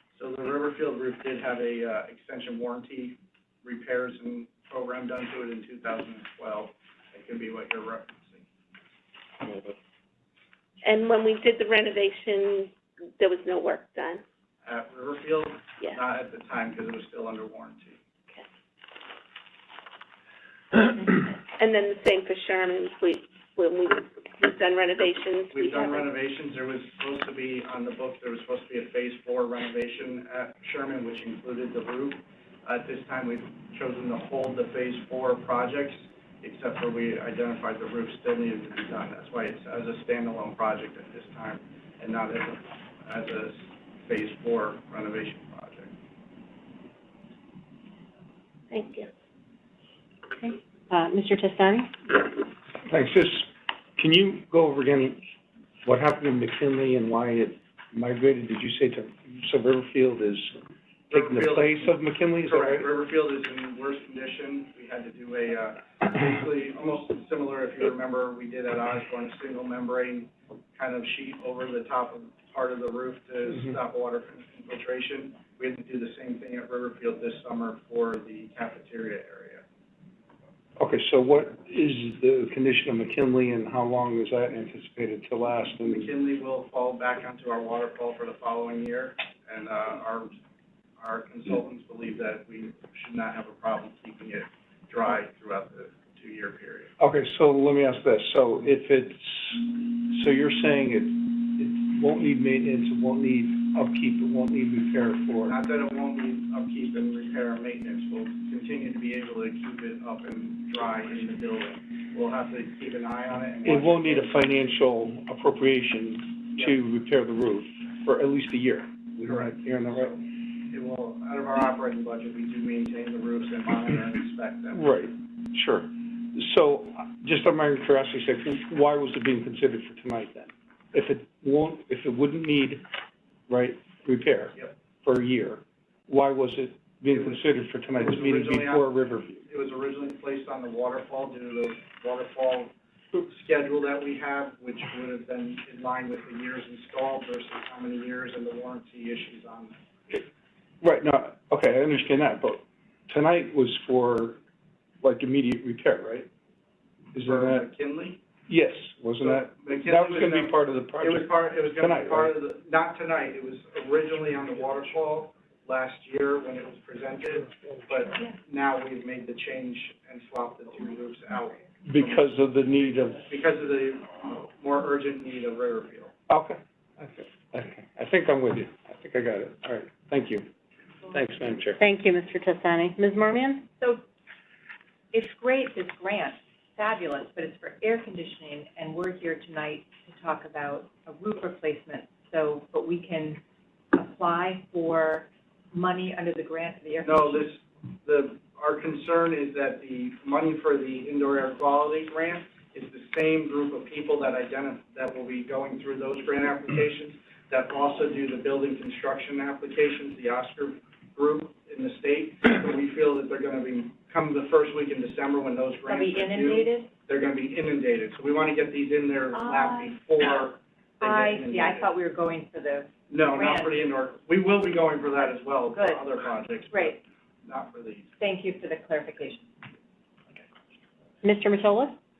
So the Riverfield roof did have a, uh, extension warranty repairs and program done to it in two thousand and twelve. That could be what you're referencing. And when we did the renovation, there was no work done, At Riverfield, yeah. not at the time, because it was still under warranty. And then the same for Sherman's, we, when we, we've done renovations, we We've done haven't. renovations, there was supposed to be, on the book, there was supposed to be a phase four renovation at Sherman, which included the roof. At this time, we've chosen to hold the phase four projects, except for we identified the roof still needed to be done. That's why it's as a standalone project at this time, and not as a, as a phase four renovation project. Thank you. Uh, Mr. Testani? Thanks. Just, can you go over again what happened in McKinley and why it migrated? Did you say to, so Riverfield is taking the Riverfield- place of McKinley, is that right? Correct, Riverfield is in worse condition, we had to do a, uh, basically, almost similar, if you remember, we did at Osborne, a single membrane kind of sheet over the top of, part of the roof to Mhm. stop water from infiltration. We had to do the same thing at Riverfield this summer for the cafeteria area. Okay, so what is the condition of McKinley and how long is that anticipated to last? And McKinley will fall back onto our waterfall for the following year, and, uh, our, our consultants believe that we should not have a problem keeping it dry throughout the two-year period. Okay, so let me ask this, so if it's, so you're saying it, it won't need maintenance, it won't need upkeep, it won't need repair for, Not that it won't need upkeep and repair and maintenance, we'll continue to be able to keep it up and dry in the building. We'll have to keep an eye on it and. it watch won't need a financial appropriation to repair the roof for at least a year. Correct. You're in the right. It will, out of our operating budget, we do maintain the roofs and monitor and inspect them. Right, sure. So, uh, just on my own curiosity sake, why was it being considered for tonight then? If it won't, if it wouldn't need, right, repair Yep. for a year, why was it being It was- considered for it was tonight's meeting originally before Riverview? It was originally placed on the waterfall due to the waterfall schedule that we have, which would have been in line with the years installed versus how many years and the warranty issues on Right, no, okay, I understand that, but tonight was for, like, immediate repair, right? Isn't for that, McKinley. yes, wasn't that, McKinley that was gonna never- be part of the It was project? part, it was gonna be Tonight, part of the, not tonight, it was originally on the waterfall last year when it was presented, but now we've made the change and swapped the two roofs out Because of the need of because of the more urgent need of Riverfield. Okay. Okay. Okay. I think I'm with you. I think I got it. All right. Thank you. Thanks, Madam Chair. Thank you, Mr. Testani. Ms. Marmion? So it's great, this grant, fabulous, but it's for air conditioning, and we're here tonight to talk about a roof replacement. So, but we can apply for money under the grant for the air No, conditioning. this, the, our concern is that the money for the indoor air quality grant is the same group of people that identif, that will be going through those grant applications, that also do the building construction applications, the Oscar group in the state. So we feel that they're gonna be, come the first week in December when those Are grants we are due, inundated? they're gonna be inundated. So we wanna get these in their lap Ah. before they get I inundated. see, I thought we were going for the, No, not grant. for the indoor, we will be going for that as well, for Good. other projects, great, not for these. thank you for the clarification. Mr. Matola?